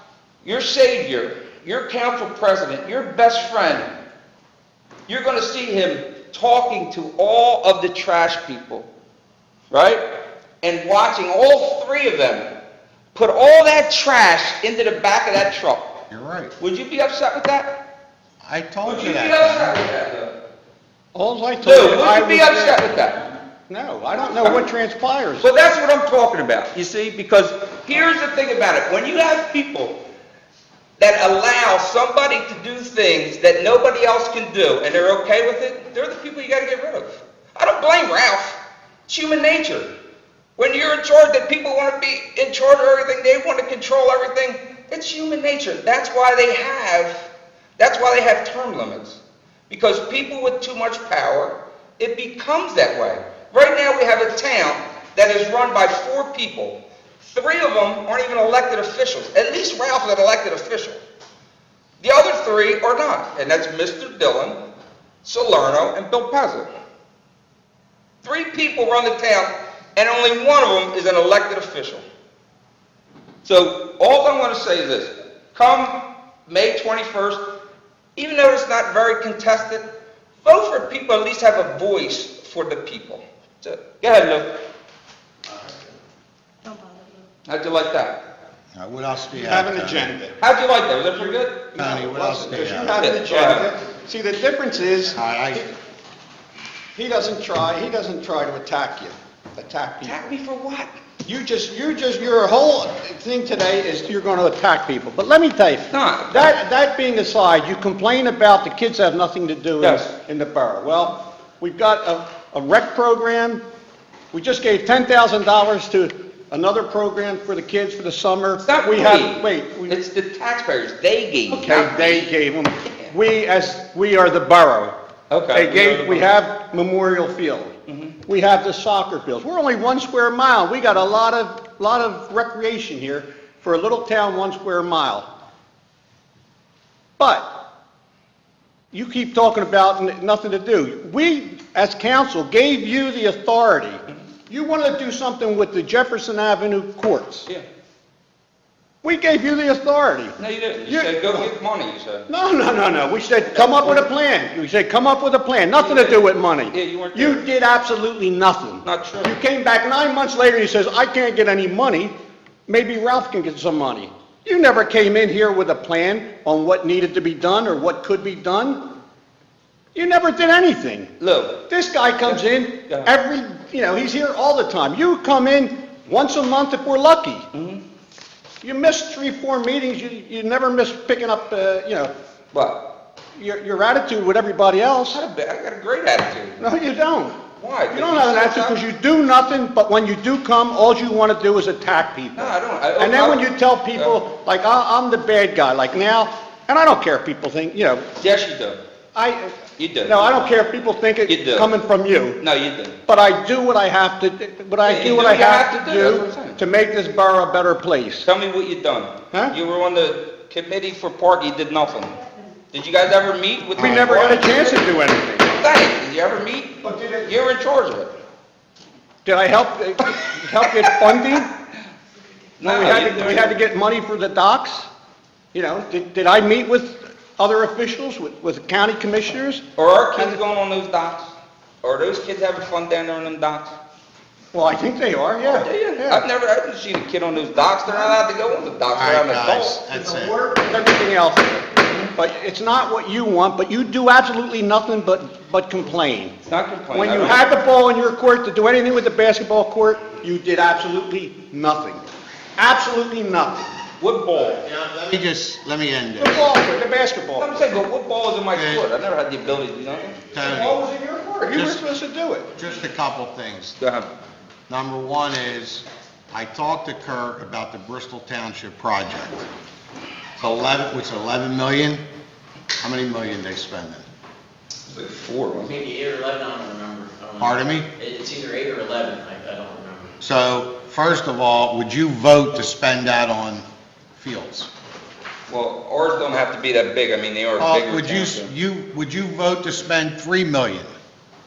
your savior, your council president, your best friend, you're going to see him talking to all of the trash people, right? And watching all three of them put all that trash into the back of that truck. You're right. Would you be upset with that? I told Would you you be that. upset with that, though? All I told you, Lou, I would you was be upset there. with that? No, I don't know what transpires. Well, that's what I'm talking about, you see, because here's the thing about it, when you have people that allow somebody to do things that nobody else can do, and they're okay with it, they're the people you gotta get rid of. I don't blame Ralph, it's human nature. When you're in charge, that people wanna be in charge of everything, they wanna control everything, it's human nature, that's why they have, that's why they have term limits. Because people with too much power, it becomes that way. Right now, we have a town that is run by four people. Three of them aren't even elected officials. At least Ralph is an elected official. The other three are not, and that's Mr. Dillon, Salerno, and Bill Pezza. Three people run the town, and only one of them is an elected official. So all I'm going to say is this, come May 21st, even though it's not very contested, vote for people, at least have a voice for the people. So, Go ahead, Lou. How'd you like that? Now, what else do you You have? have an Tony? agenda. How'd you like that? Was that pretty good? Tony, what else do you Because you have? have an agenda. Uh, See, the difference is, All right, I- he doesn't try, he doesn't try to attack you, attack people. Attack me for what? You just, you just, your whole thing today is you're going to attack people. But let me tell you, Not. that, that being aside, you complain about the kids have nothing to do in, Yes. in the borough. Well, we've got a, a rec program. We just gave $10,000 to another program for the kids for the summer. It's not We me. have- Wait. we- It's the taxpayers. They gave. Okay, they gave them, we as, we are the borough. Okay. They gave, we have Memorial Field. We have the soccer fields. We're only one square mile. We got a lot of, lot of recreation here for a little town, one square mile. But you keep talking about n- nothing to do. We, as council, gave you the authority. You wanted to do something with the Jefferson Avenue courts. Yeah. We gave you the authority. No, you didn't. You You- said, go get money, you said. No, no, no, no, we said, come up with a plan. We said, come up with a plan, nothing to do with money. Yeah, you weren't there. did absolutely nothing. Not true. You came back nine months later, and you says, I can't get any money, maybe Ralph can get some money. You never came in here with a plan on what needed to be done or what could be done. You never did anything. Lou, This guy comes in Yeah. every, you know, he's here all the time. You come in once a month if we're lucky. Mm-hmm. You miss three, four meetings, you, you never miss picking up, uh, you know, what? your, your attitude with everybody else. I got a great attitude. No, you don't. Why? You don't have an attitude because you do nothing, but when you do come, all you want to do is attack people. No, I don't. I- And then when you tell people, like, I, I'm the bad guy, like now, and I don't care if people think, you know, Yes, you do. I, You do. no, I don't care if people think You do. it's coming from you. No, you didn't. But I do what I have to, but Yeah, I you do do what I what you have to that's what I'm saying. do to make this borough a better place. Tell me what you done. Huh? You were on the committee for park, you did nothing. Did you guys ever meet with? We the never got a park? chance to do anything. Thanks. Did you ever meet? But did it- You're in charge of it. Did I help, uh, help get funding? No, we had you- to, we had to get money for the docks. You know, did, did I meet with other officials, with, with county commissioners? Are our kids going on those docks? Are those kids having fun down there on them docks? Well, I think they are, yeah. I've never, I haven't seen a kid on those docks. They're not allowed to go on the all docks. They're right, an guys, adult. that's It's it. a work with everything else, but it's not what you want, but you do absolutely nothing but, but complain. It's not complaining. When I you don't- had the ball in your court to do anything with the basketball court, you did absolutely nothing. Absolutely nothing. What ball? Let me just, let me end The this. ball court, the basketball. I'm saying, but what ball is in my Okay. court? I never had the ability to do nothing. The Tony, ball was in your court, you were Just- supposed to do it. just a couple things. Go ahead. Number one is, I talked to Kurt about the Bristol Township project. It's 11, what's it, 11 million? How many million they spending? Four. Maybe eight or eleven, I don't remember. I don't know. Pardon me? It- It's either eight or eleven, I, I don't remember. So, first of all, would you vote to spend that on fields? Well, ours don't have to be that big. I mean, they are Uh, bigger. Would you, towns, you, would you vote to spend 3 million